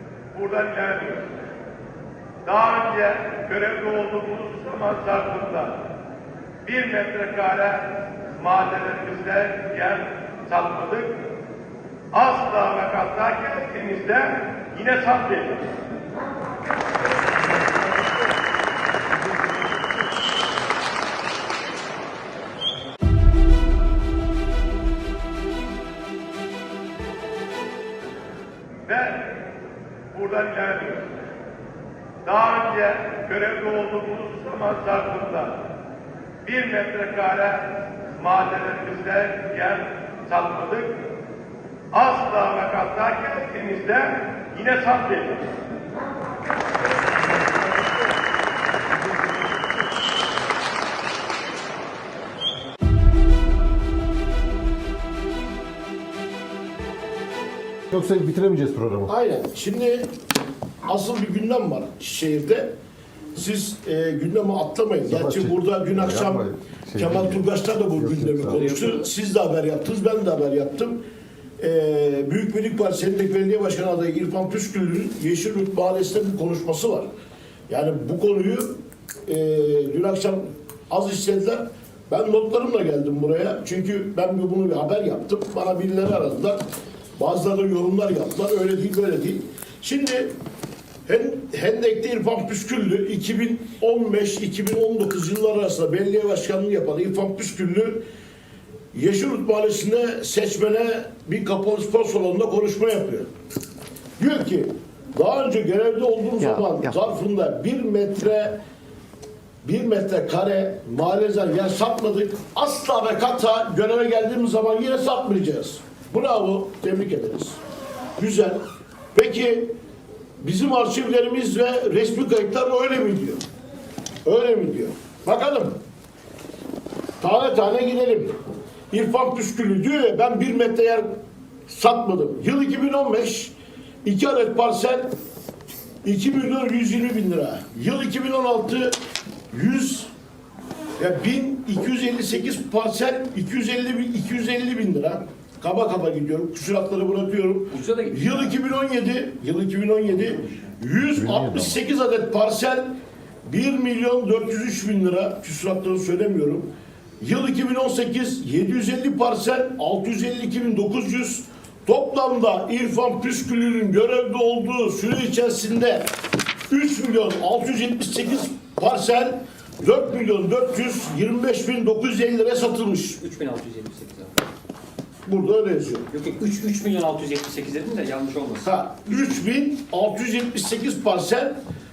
ilerliyoruz. Daha önce görevde olduğumuz zaman zarfında bir metrekare mahallelerimizde yer satmadık. Asla ve kata geldiğimizde yine satmayacağız. Buradan ilerliyoruz. Daha önce görevde olduğumuz zaman zarfında bir metrekare mahallelerimizde yer satmadık. Asla ve geldiğimizde yine satmayacağız. Yoksa bitiremeyeceğiz programı. Aynen. Şimdi asıl bir gündem var şehirde. Siz e, gündemi atlamayın. Gerçi Sabahçı- burada dün akşam Yapmayın. Şey Kemal değil. Turgaçlar da bu Yok, gündemi yok, konuştu. Siz de haber yaptınız, ben de haber yaptım. E, Büyük Birlik Partisi'nin belediye başkanı adayı İrfan Püskül'ün Yeşilyurt Mahallesi'nde bir konuşması var. Yani bu konuyu e, dün akşam az istediler. Ben notlarımla geldim buraya. Çünkü ben bir- bunu bir haber yaptım. Bana birileri aradılar. Bazıları yorumlar yaptılar. Öyle değil, böyle değil. Şimdi Hen- Hendek'te İrfan Püsküllü 2015-2019 yıllar arasında belediye başkanlığı yapan İrfan Püsküllü Yeşilyurt Mahallesi'nde seçmene bir kapalı spor salonunda konuşma yapıyor. Diyor ki daha önce görevde olduğum Ya, zaman ya. zarfında bir metre bir metre kare mahalleden yer satmadık. Asla ve kata göreve geldiğimiz zaman yine satmayacağız. Bravo, tebrik ederiz. Güzel. Peki bizim arşivlerimiz ve resmi kayıtlar öyle mi diyor? Öyle mi diyor? Bakalım. Tane tane gidelim. İrfan Püskülü diyor ya ben bir metre yer satmadım. Yıl 2015 iki adet parsel 2 milyon 120 bin lira. Yıl 2016 100 ya 1258 parsel 250 bin, 250 bin lira. Kaba kaba gidiyorum. Küsuratları bırakıyorum. Ucuza da gidiyor. Yıl 2017 yıl 2017 168 adet parsel 1 milyon 403 bin lira. Küsuratları söylemiyorum. Yıl 2018 750 parsel 652 bin 900 Toplamda İrfan Püskülü'nün görevde olduğu süre içerisinde 3 milyon 678 parsel 4 milyon 425 bin 950 lira satılmış. 3678 abi. Burada öyle yazıyor. Yok yok 3, 3 milyon 678 dedim de yanlış olmasın. Ha, 3678 parsel